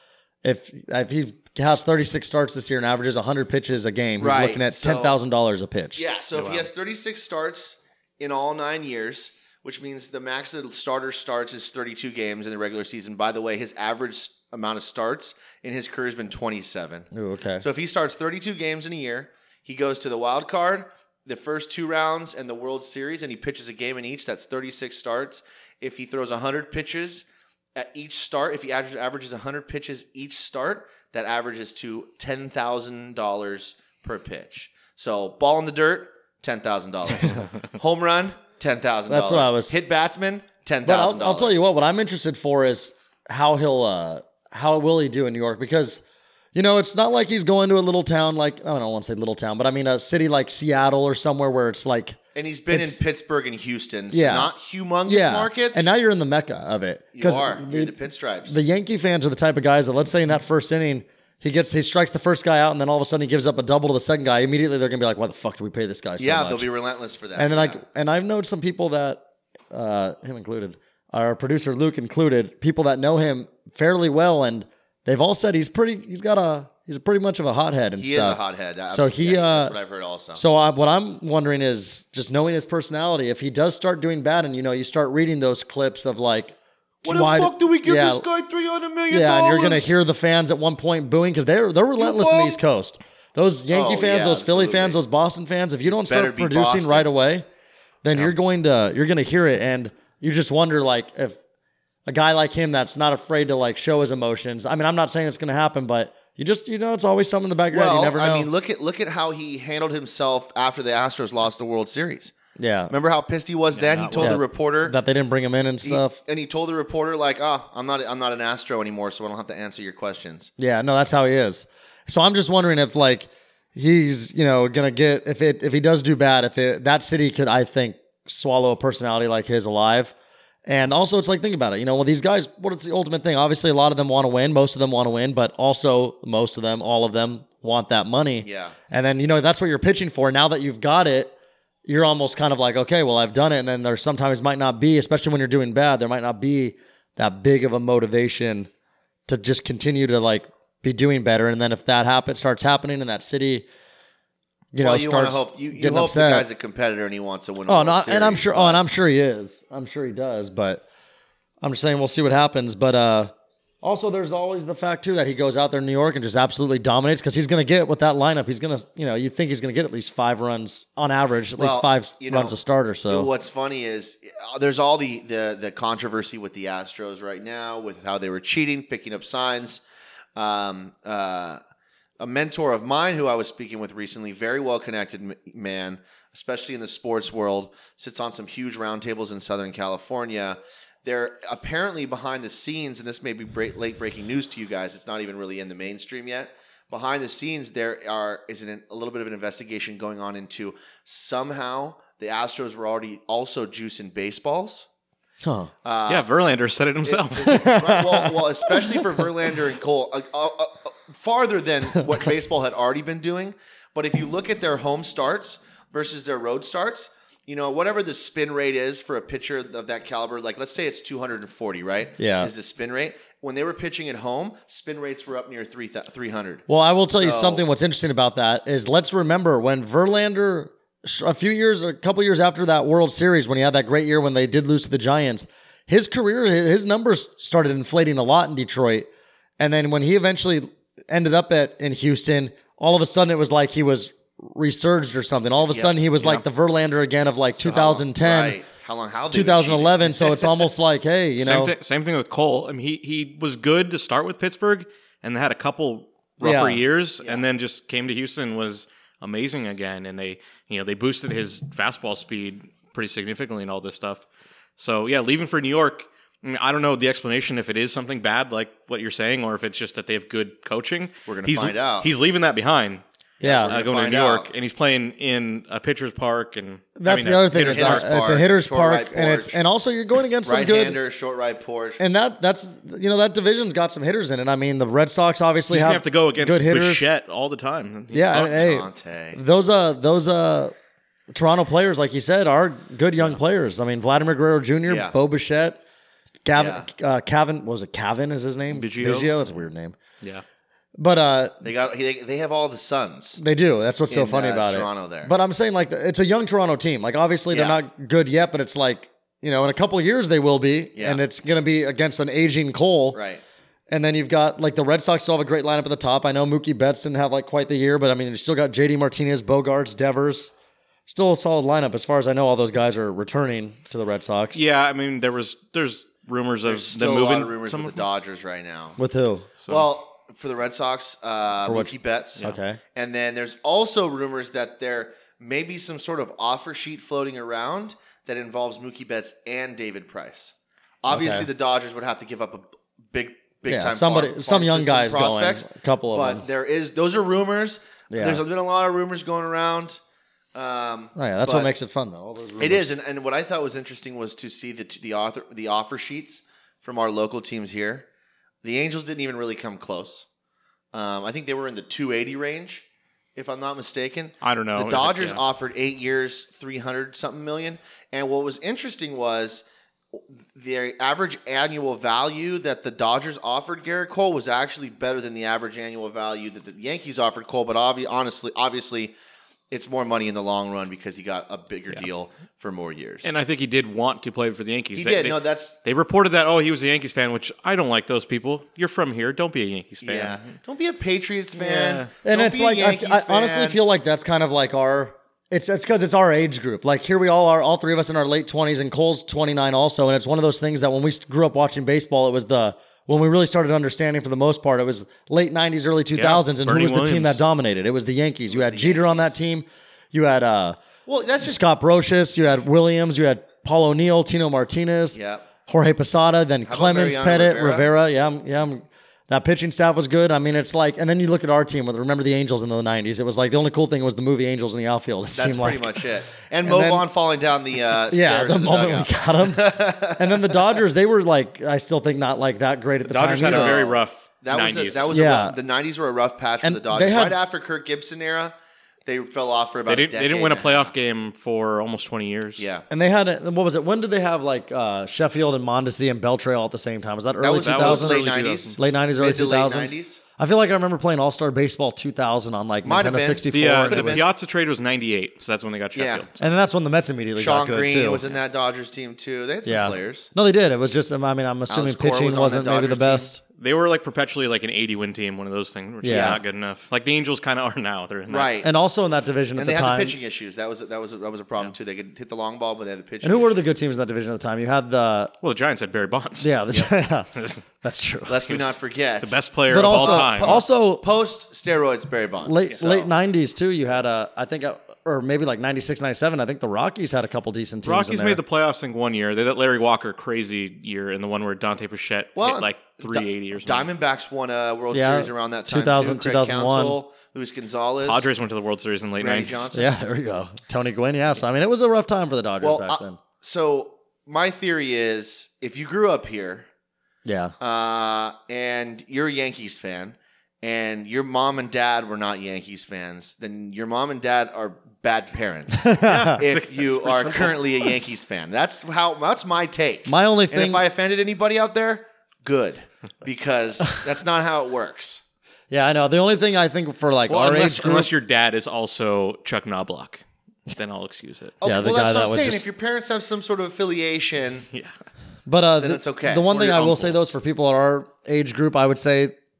if if he has 36 starts this year and averages 100 pitches a game, he's Right, looking at so- $10,000 a pitch. Yeah, so if he has 36 starts in all nine years, which means the max that a starter starts is 32 games in the regular season. By the way, his average s- amount of starts in his career has been 27. Ooh, okay. So if he starts 32 games in a year, he goes to the wild card, the first two rounds, and the World Series, and he pitches a game in each. That's 36 starts. If he throws 100 pitches at each start, if he aver- averages 100 pitches each start, that averages to $10,000 per pitch. So ball in the dirt, $10,000. Home run, $10,000. That's what I was- Hit batsman, $10,000. but I'll, I'll tell you what, what I'm interested for is how he'll, uh, how will he do in New York? Because, you know, it's not like he's going to a little town like, I don't want to say little town, but I mean a city like Seattle or somewhere where it's like, And he's been in It's- Pittsburgh and Houston, so Yeah. not humongous yeah. markets. And now you're in the mecca of it. you 'Cause are. You're the- the pinstripes. the Yankee fans are the type of guys that let's say in that first inning he gets he strikes the first guy out and then all of a sudden he gives up a double to the second guy. Immediately they're gonna be like, why the fuck do we pay this guy? So yeah, much? they'll be relentless for that. and then yeah. I and I've known some people that uh, him included, our producer Luke included, people that know him fairly well, and they've all said he's pretty. He's got a he's pretty much of a hothead and he stuff. is a hothead. I- So he, yeah, uh, that's what I've heard also. So I, what I'm wondering is just knowing his personality. If he does start doing bad, and you know you start reading those clips of like, why- Yeah, guy three hundred million Yeah, and you're gonna hear the fans at one point booing because they're they're relentless in the won't- East Coast. Those Yankee Oh, fans, yeah, those Philly absolutely. fans, those Boston fans. If you don't Better start be producing Boston. right away, then you're going to you're gonna hear it, and you just wonder like if a guy like him that's not afraid to like show his emotions. I mean, I'm not saying it's gonna happen, but you just you know it's always something in the back of your head. Well, You never know. I mean, look at look at how he handled himself after the Astros lost the World Series. Yeah. Remember how pissed he was then? He not told well. the reporter That they didn't bring him in and he- stuff. and he told the reporter like, "Ah, I'm not I'm not an Astro anymore, so I don't have to answer your questions." Yeah, no, that's how he is. So I'm just wondering if like he's you know gonna get if it if he does do bad if it, that city could I think swallow a personality like his alive. And also, it's like think about it. You know, well, these guys. What is the ultimate thing? Obviously, a lot of them want to win. Most of them want to win, but also most of them, all of them, want that money. Yeah. And then you know that's what you're pitching for. Now that you've got it, you're almost kind of like, okay, well, I've done it. And then there sometimes might not be, especially when you're doing bad, there might not be that big of a motivation to just continue to like be doing better. And then if that happens, starts happening in that city, you know, well, you want to starts hope you, you getting hope upset. the guy's a competitor and he wants to win. a oh, World and, I, and I'm Series, sure. but- Oh, and I'm sure he is. I'm sure he does. But I'm just saying, we'll see what happens. But uh, also, there's always the fact too that he goes out there in New York and just absolutely dominates because he's going to get with that lineup. He's going to, you know, you think he's going to get at least five runs on average, at Well, least five you know, runs a starter. So What's funny is uh, there's all the, the the controversy with the Astros right now with how they were cheating, picking up signs. Um, uh, a mentor of mine who I was speaking with recently, very well connected m- man, especially in the sports world, sits on some huge roundtables in Southern California. They're apparently behind the scenes, and this may be break, late breaking news to you guys. It's not even really in the mainstream yet. Behind the scenes, there are is an, a little bit of an investigation going on into somehow the Astros were already also juicing baseballs. huh. Uh, yeah, Verlander said it himself. right, well, well, especially for Verlander and Cole, uh, uh, uh, uh, farther than what baseball had already been doing. But if you look at their home starts versus their road starts, you know whatever the spin rate is for a pitcher of that caliber, like let's say it's 240, right? Yeah. is the spin rate when they were pitching at home, spin rates were up near three thou- 300. Well, I will tell you So- something. What's interesting about that is let's remember when Verlander, sh- a few years, a couple years after that World Series, when he had that great year when they did lose to the Giants, his career, his numbers started inflating a lot in Detroit, and then when he eventually ended up at in Houston, all of a sudden it was like he was resurged or something. All of a sudden he was like the Verlander again of like 2010, Right. How long? How they were 2011. so it's almost like, hey, you same, know, thing, same thing with Cole. I mean, he he was good to start with Pittsburgh, and had a couple rougher Yeah. years, and then just came to Houston and was amazing again. And they you know they boosted his fastball speed pretty significantly and all this stuff. So yeah, leaving for New York. I, mean, I don't know the explanation if it is something bad like what you're saying, or if it's just that they have good coaching. We're gonna He's- find out. He's leaving that behind. yeah. Uh, gonna going to find New York, out. and he's playing in a pitcher's park, and I that's mean, the a other thing. hitter's Is hitter's that park. it's a park, hitter's short park, right and it's porch. and also you're going against some good Right-hander, short right porch. and that that's you know that division's got some hitters in it. I mean, the Red Sox obviously He's have, gonna have to go against good hitters. Bichette all the time. He's Yeah, I mean, fucked. hey, Conte. those uh those uh Toronto players, like you said, are good young players. I mean, Vladimir Guerrero Jr., Yeah. Bo Bichette, Gavin, uh, Cavin what was it Cavin is his name? Biggio. It's a weird name, yeah. but uh They got they, they have all the sons. They do. That's what's so in, funny uh, about Toronto it. there. But I'm saying like the- it's a young Toronto team. Like obviously Yeah. they're not good yet, but it's like you know in a couple of years they will be, Yeah. and it's going to be against an aging Cole. Right. And then you've got like the Red Sox still have a great lineup at the top. I know Mookie Betts didn't have like quite the year, but I mean you still got JD Martinez, Bogarts, Devers. Still a solid lineup as far as I know. All those guys are returning to the Red Sox. Yeah, I mean, there was there's rumors of There's them still a moving lot of rumors some with of the Dodgers right now. With who? Well, for the Red Sox, uh, For what- Mookie Betts. Okay. And then there's also rumors that there may be some sort of offer sheet floating around that involves Mookie Betts and David Price. Obviously, Okay. the Dodgers would have to give up a big, big Yeah, time somebody- farm- some farm young system guys going, prospects. a couple of but them. there is those are rumors. Yeah. There's been a lot of rumors going around. Um, Oh, yeah, that's but- what makes it fun though. All those it is, and, and what I thought was interesting was to see the the author the offer sheets from our local teams here. The Angels didn't even really come close. Um, I think they were in the 280 range, if I'm not mistaken. I don't know. The Dodgers Yeah. offered eight years, 300 something million, and what was interesting was their average annual value that the Dodgers offered Garrett Cole was actually better than the average annual value that the Yankees offered Cole. But obvi- honestly, obviously, it's more money in the long run because he got a bigger deal for more years. and I think he did want to play for the Yankees. he They- did. They, no, that's they reported that oh he was a Yankees fan, which I don't like those people. You're from here, don't be a Yankees fan. yeah. Don't be a Patriots fan. Yeah. And Don't it's be a like I, Yankees I honestly fan. feel like that's kind of like our it's it's because it's our age group. Like here we all are, all three of us in our late twenties, and Cole's twenty nine also. And it's one of those things that when we grew up watching baseball, it was the when we really started understanding for the most part, it was late nineties, early two thousands, and Bernie who was the team Williams. that dominated? It was the Yankees. You had Jeter on that team. You had uh Well, that's just Scott Brocious, you had Williams, you had Paul O'Neill, Tino Martinez, yeah. Jorge Posada, then Clemens, Mariano Pettit, Rivera? Rivera. Yeah, I'm, yeah, I'm, that pitching staff was good. I mean, it's like, and then you look at our team with remember the Angels in the '90s. It was like the only cool thing was the movie Angels in the outfield. It That's seemed like pretty much it. And, Mo then- Vaughn falling down the uh, yeah, stairs the of moment dugout. we got them. and then the Dodgers, they were like, I still think not like that great at the Dodgers time. had a either. very rough That was 90s. a, that was Yeah. a rough, the '90s were a rough patch And for the Dodgers. they had- right after Kirk Gibson era, they fell off for about. they a didn't decade they didn't win a and half. playoff game for almost 20 years. Yeah, and they had a, what was it? When did they have like uh, Sheffield and Mondesi and Beltrail at the same time? Was that that early was, two that was thousands? late 2000s. '90s, Late 90s, early Mid to late 2000s. 90s. I feel like I remember playing All Star Baseball 2000 on like Might have Nintendo been. 64. The, uh, and, the it was- Piazza trade was 98, so that's when they got Yeah. Sheffield. and then that's when the Mets immediately Sean got good Green too. was in that Dodgers team too. They had some yeah. players. No, they did. It was just. I mean, I'm assuming Cora pitching was on was not that maybe the Dodgers best. They were like perpetually like an 80 win team, one of those things, which is Yeah. not good enough. Like the Angels kind of are now. They're in that- Right, and, And also in that division at they the had time. the pitching issues. That was that was that was a problem too. They could hit the long ball, but they had the pitching. and who were the issues. good teams in that division at the time? You had the Well, the Giants had Barry Bonds. yeah, the, yeah that's true. Lest we not forget The best player but of also, all time. also post steroids Barry Bonds. late So, late 90s too. You had a I think uh, or maybe like 96, 97. I think the Rockies had a couple decent teams. in Rockies there. made the playoffs in one year. They that Larry Walker crazy year in the one where Dante Pichette Well, hit like Di- 380 or something. Diamondbacks won a World Yeah, Series around that time. 2000, too. Craig 2001. Counsell, Luis Gonzalez, Padres went to the World Series in the late Randy 90s. Johnson. Yeah, there you go. Tony Gwynn. Yeah, so I mean, it was a rough time for the Dodgers Well, back I- then. So my theory is, if you grew up here Yeah, uh, and you're a Yankees fan, and your mom and dad were not Yankees fans, then your mom and dad are bad parents. if you are currently a Yankees fan, that's how. That's my take. my only and thing. if I offended anybody out there, good, because that's not how it works. yeah, I know. The only thing I think for like Well, our unless, age group, unless your dad is also Chuck Knobloch, then I'll excuse it. Okay, Yeah, the well, guy that's that what I'm would saying. just- If your parents have some sort of affiliation, Yeah. But uh, then the, it's okay. The one Or thing I your will uncle. say though is for people at our age group, I would say